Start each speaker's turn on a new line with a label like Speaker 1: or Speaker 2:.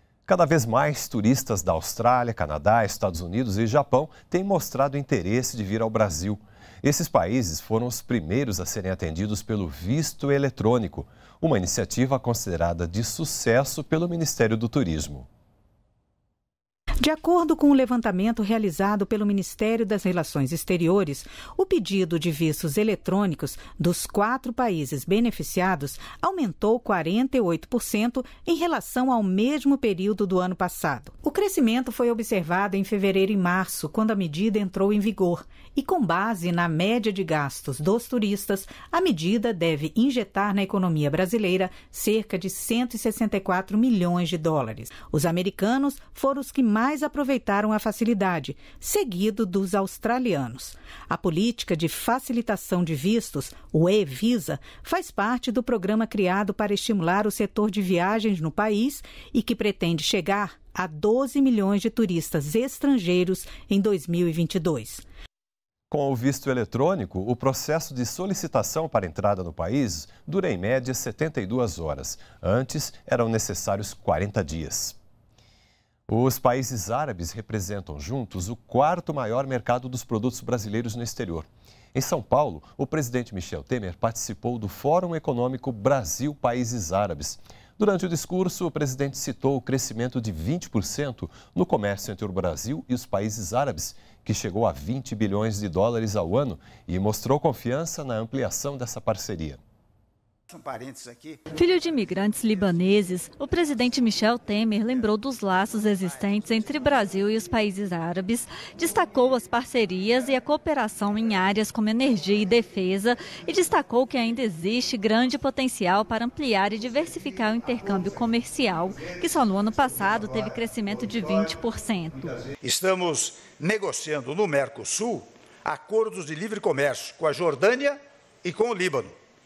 Speaker 1: Cada vez mais turistas da Austrália, Canadá, Estados Unidos e Japão têm mostrado interesse de vir ao Brasil. Esses países foram os primeiros a serem atendidos pelo visto eletrônico, uma iniciativa considerada de sucesso pelo Ministério do Turismo.
Speaker 2: De acordo com o levantamento realizado pelo Ministério das Relações Exteriores, o pedido de vistos eletrônicos dos quatro países beneficiados aumentou 48% em relação ao mesmo período do ano passado. O crescimento foi observado em fevereiro e março, quando a medida entrou em vigor, e com base na média de gastos dos turistas, a medida deve injetar na economia brasileira cerca de 164 milhões de dólares. Os americanos foram os que mais aproveitaram a facilidade, seguido dos australianos. A política de facilitação de vistos, o e-Visa, faz parte do programa criado para estimular o setor de viagens no país e que pretende chegar a 12 milhões de turistas estrangeiros em 2022.
Speaker 1: Com o visto eletrônico, o processo de solicitação para entrada no país dura em média 72 horas. Antes, eram necessários 40 dias. Os países árabes representam juntos o quarto maior mercado dos produtos brasileiros no exterior. Em São Paulo, o presidente Michel Temer participou do Fórum Econômico Brasil-Países Árabes. Durante o discurso, o presidente citou o crescimento de 20% no comércio entre o Brasil e os países árabes que chegou a 20 bilhões de dólares ao ano e mostrou confiança na ampliação dessa parceria.
Speaker 3: Um Filho de imigrantes libaneses, o presidente Michel Temer lembrou dos laços existentes entre Brasil e os países árabes, destacou as parcerias e a cooperação em áreas como energia e defesa e destacou que ainda existe grande potencial para ampliar e diversificar o intercâmbio comercial, que só no ano passado teve crescimento de 20%.
Speaker 4: Estamos negociando no Mercosul acordos de livre comércio com a Jordânia e com o Líbano